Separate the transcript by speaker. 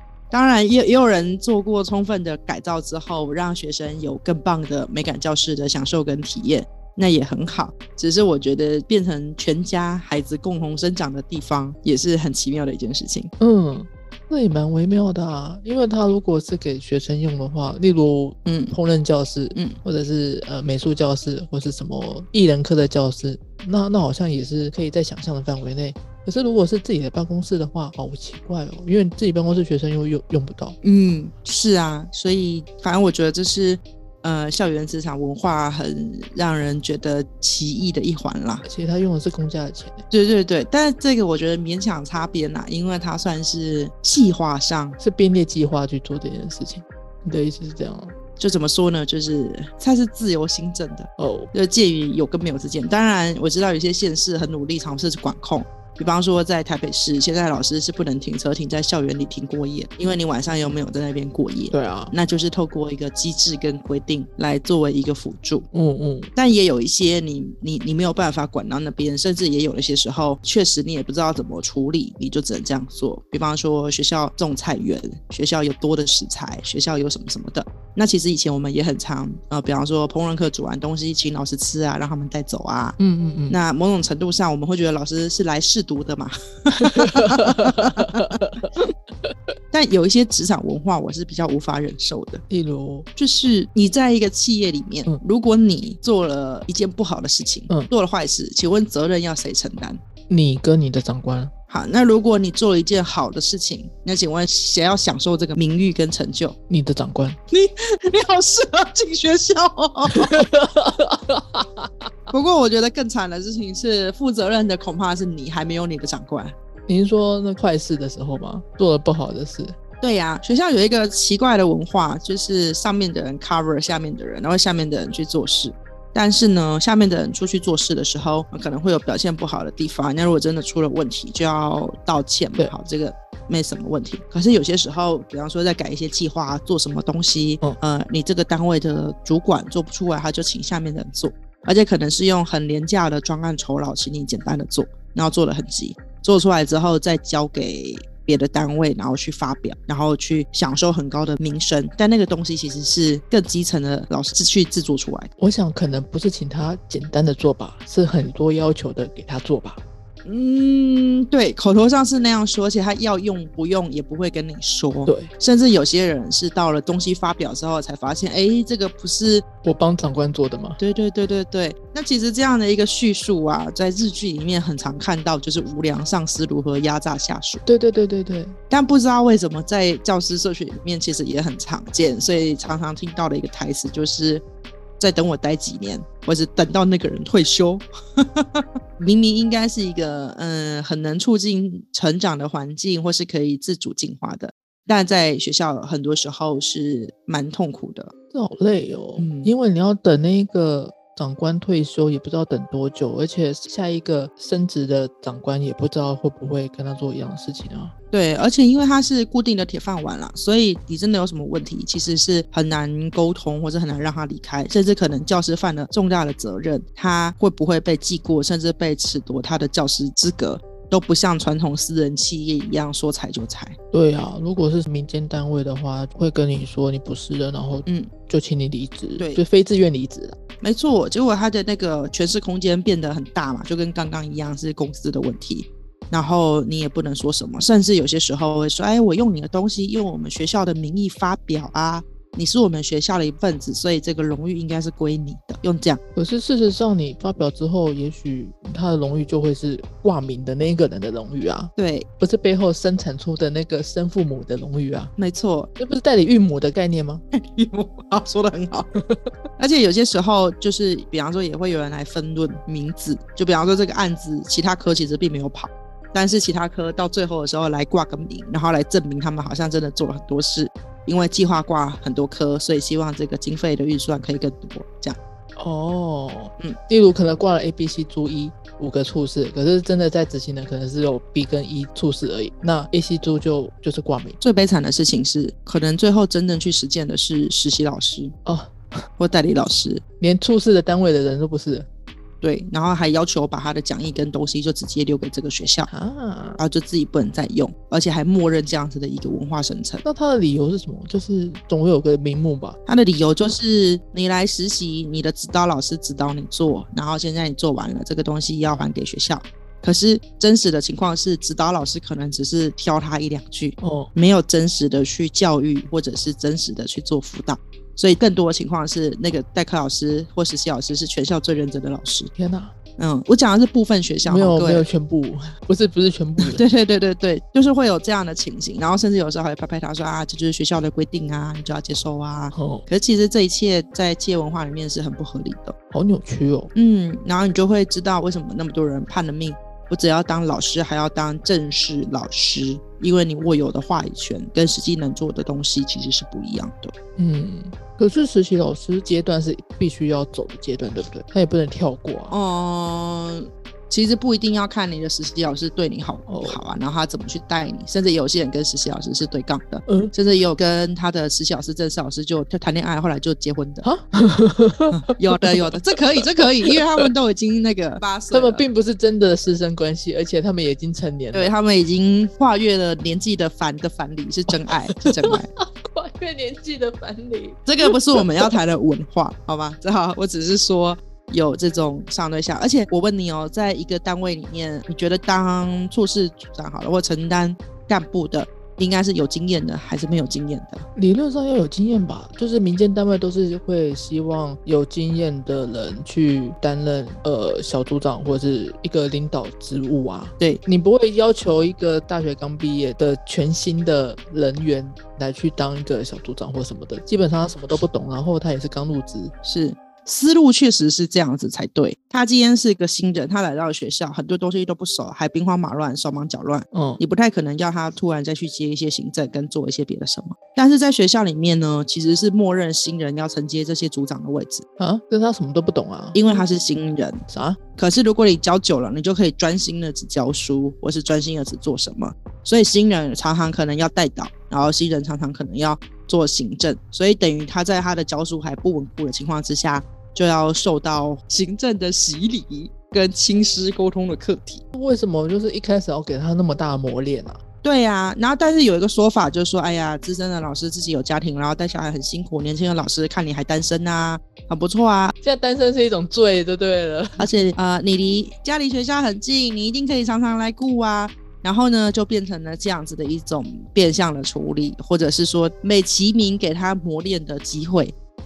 Speaker 1: 当然，也也有人做过充分的改造之后，让学生有更棒的美感教室的享受跟体验。那也很好。只是我觉得变成全家孩子共同生长的地方，也是很奇妙的一件事情。
Speaker 2: 嗯，那也蛮微妙的啊，因为它如果是给学生用的话，例如
Speaker 1: 嗯
Speaker 2: 烹饪教室，
Speaker 1: 嗯，
Speaker 2: 或者是呃美术教室，或是什么艺人课的教室，那那好像也是可以在想象的范围内。可是如果是自己的办公室的话，好奇怪哦，因为自己办公室学生又用用不到。
Speaker 1: 嗯，是啊，所以反正我觉得这是呃校园职场文化很让人觉得奇异的一环啦。
Speaker 2: 而且他用的是公家的钱，
Speaker 1: 对对对，但是这个我觉得勉强擦边啦，因为它算是计划上，
Speaker 2: 是编列计划去做这件事情。你的意思是这样啊
Speaker 1: 就怎么说呢，就是它是自由行政的，
Speaker 2: 哦？
Speaker 1: 就呃介于有跟没有之间。当然，我知道有些县市很努力尝试去管控。比方说，在台北市，现在老师是不能停车停在校园里停过夜，因为你晚上有没有在那边过夜？
Speaker 2: 对啊，
Speaker 1: 那就是透过一个机制跟规定来作为一个辅助。
Speaker 2: 嗯嗯，
Speaker 1: 但也有一些你你你没有办法管到那边，甚至也有一些时候，确实你也不知道怎么处理，你就只能这样做。比方说学校种菜园，学校有多的食材，学校有什么什么的。那其实以前我们也很常，呃，比方说烹饪课煮完东西请老师吃啊，让他们带走啊。
Speaker 2: 嗯嗯嗯，
Speaker 1: 那某种程度上，我们会觉得老师是来试读的嘛。 但有一些职场文化，我是比较无法忍受的。
Speaker 2: 例如，
Speaker 1: 就是你在一个企业里面，
Speaker 2: 嗯
Speaker 1: 如果你做了一件不好的事情，
Speaker 2: 嗯
Speaker 1: 做了坏事，请问责任要谁承担？
Speaker 2: 你跟你的长官，
Speaker 1: 好，那如果你做了一件好的事情，那请问谁要享受这个名誉跟成就？
Speaker 2: 你的长官，
Speaker 1: 你好适合进学校哦。 不过我觉得更惨的事情是，负责任的恐怕是你，还没有你的长官。
Speaker 2: 您说那坏事的时候吗？做了不好的事，
Speaker 1: 对呀、学校有一个奇怪的文化，就是上面的人 cover 下面的人，然后下面的人去做事。但是呢，下面的人出去做事的时候，可能会有表现不好的地方。那如果真的出了问题，就要道歉嘛
Speaker 2: 对。
Speaker 1: 好，这个没什么问题。可是有些时候，比方说在改一些计划、做什么东西，
Speaker 2: 嗯
Speaker 1: 呃，你这个单位的主管做不出来，他就请下面的人做，而且可能是用很廉价的专案酬劳，请你简单的做，然后做的很急。做出来之后再交给别的单位，然后去发表，然后去享受很高的名声。但那个东西其实是更基层的老师去制作出来的。
Speaker 2: 我想可能不是请他简单的做吧，是很多要求的给他做吧。
Speaker 1: 嗯，对，口头上是那样说，而且他要用不用也不会跟你说。
Speaker 2: 对
Speaker 1: 甚至有些人是到了东西发表之后才发现，哎，这个不是
Speaker 2: 我帮长官做的吗？
Speaker 1: 对对对对对，那其实这样的一个叙述啊，在日剧里面很常看到，就是无良上司如何压榨下属。
Speaker 2: 对对对对对，
Speaker 1: 但不知道为什么在教师社群里面其实也很常见，所以常常听到的一个台词就是“再等我待几年”，或是“等到那个人退休” 。明明应该是一个嗯很能促进成长的环境，或是可以自主进化的，但在学校很多时候是蛮痛苦的。
Speaker 2: 这好累哦，
Speaker 1: 嗯
Speaker 2: 因为你要等那个长官退休，也不知道等多久，而且下一个升职的长官也不知道会不会跟他做一样的事情啊。
Speaker 1: 对，而且因为它是固定的铁饭碗啦，所以你真的有什么问题，其实是很难沟通，或者很难让他离开，甚至可能教师犯了重大的责任，他会不会被记过，甚至被褫夺他的教师资格，都不像传统私人企业一样说裁就裁。
Speaker 2: 对啊，如果是民间单位的话，会跟你说你不是了，然后
Speaker 1: 嗯，
Speaker 2: 就请你离职，
Speaker 1: 对
Speaker 2: 就非自愿离职啊。
Speaker 1: 没错，结果他的那个诠释空间变得很大嘛，就跟刚刚一样是公司的问题。然后你也不能说什么，甚至有些时候会说：“哎，我用你的东西，用我们学校的名义发表啊，你是我们学校的一份子，所以这个荣誉应该是归你的。”用这样，
Speaker 2: 可是事实上，你发表之后，也许他的荣誉就会是挂名的那一个人的荣誉啊，
Speaker 1: 对，
Speaker 2: 不是背后生产出的那个生父母的荣誉啊，
Speaker 1: 没错，
Speaker 2: 这不是代理孕母的概念吗？
Speaker 1: 好，说的很好。而且有些时候就是，比方说也会有人来分论名字，就比方说这个案子，其他科其实并没有跑，但是其他科到最后的时候来挂个名，然后来证明他们好像真的做了很多事，因为计划挂很多科，所以希望这个经费的预算可以更多，这样。
Speaker 2: 哦，
Speaker 1: 嗯，
Speaker 2: 例如可能挂了 A、B、C、猪一五个处室，可是真的在执行的可能是有 B 跟一处室而已，那 A、C 猪就就是挂名
Speaker 1: 最悲惨的事情是，可能最后真正去实践的是实习老师
Speaker 2: 哦，
Speaker 1: 或代理老师，
Speaker 2: 连处室的单位的人都不是。
Speaker 1: 对，然后还要求把他的讲义跟东西就直接留给这个学校，
Speaker 2: 啊
Speaker 1: 然。后就自己不能再用，而且还默认这样子的一个文化生成。
Speaker 2: 那他的理由是什么？就是总会有个名目吧？
Speaker 1: 他的理由就是你来实习，你的指导老师指导你做，然后现在你做完了，这个东西要还给学校。可是真实的情况是，指导老师可能只是挑他一两句，
Speaker 2: 哦，
Speaker 1: 没有真实的去教育，或者是真实的去做辅导。所以更多的情况是，那个代课老师或实习老师是全校最认真的老师。
Speaker 2: 天哪，
Speaker 1: 嗯，我讲的是部分学校，
Speaker 2: 没有
Speaker 1: 各
Speaker 2: 没
Speaker 1: 位
Speaker 2: 有全部， 不是不是全部的。
Speaker 1: 对对对对对，就是会有这样的情形，然后甚至有时候还会拍拍他说啊，这就是学校的规定啊，你就要接受啊。
Speaker 2: 哦，
Speaker 1: 可是其实这一切在企业文化里面是很不合理的，
Speaker 2: 好扭曲哦。
Speaker 1: 嗯，然后你就会知道为什么那么多人判了命，不只要当老师，还要当正式老师，因为你握有的话语权跟实际能做的东西其实是不一样的。
Speaker 2: 嗯，可是实习老师阶段是必须要走的阶段，对不对？他也不能跳过啊。
Speaker 1: 嗯，其实不一定要看你的实习老师对你好不好啊，然后他怎么去带你，甚至有些人跟实习老师是对杠的，
Speaker 2: 嗯
Speaker 1: 甚至也有跟他的实习老师、正式老师就就谈恋爱，后来就结婚的。
Speaker 2: 啊，
Speaker 1: 有的有的，这可以这可以，因为他们都已经那个 八岁
Speaker 2: 他
Speaker 1: 了，
Speaker 2: 们并不是啊真的师生关系，而且他们也已经成年了。
Speaker 1: 对，他们已经跨越了年纪的藩的藩篱，是真 爱，是真爱。
Speaker 2: 跨越年纪的藩篱。
Speaker 1: 这个不是我们要谈的文化，好吧？这好，我只是说有这种上对下，而且我问你哦，在一个单位里面，你觉得当处室组长好了，或承担干部的，应该是有经验的，还是没有经验的？
Speaker 2: 理论上要有经验吧，就是民间单位都是会希望有经验的人去担任呃小组长或是一个领导职务啊。
Speaker 1: 对，
Speaker 2: 你不会要求一个大学刚毕业的全新的人员来去当一个小组长或什么的，基本上他什么都不懂，然后他也是刚入职，
Speaker 1: 是。思路确实是这样子才对。他今天是一个新人，他来到学校，很多东西都不熟，还兵荒马乱，手忙脚乱。
Speaker 2: 嗯，
Speaker 1: 你不太可能要他突然再去接一些行政跟做一些别的什么。但是在学校里面呢，其实是默认新人要承接这些组长的位置，
Speaker 2: 啊，但是他什么都不懂啊，
Speaker 1: 因为他是新人。
Speaker 2: 啥？
Speaker 1: 可是如果你教久了，你就可以专心的只教书，或是专心的只做什么。所以新人常常可能要带导，然后新人常常可能要做行政，所以等于他在他的教书还不稳固的情况之下，就要受到行政的洗礼跟亲师沟通的课题。
Speaker 2: 为什么就是一开始要给他那么大的磨练啊？
Speaker 1: 对呀、然后但是有一个说法就是说，哎呀，资深的老师自己有家庭，然后带小孩很辛苦，年轻的老师看你还单身啊，很不错啊，
Speaker 2: 现在单身是一种罪，就对了。
Speaker 1: 而且呃，你离家离学校很近，你一定可以常常来顾啊。然后呢，就变成了这样子的一种变相的处理，或者是说美其名给他磨练的机会。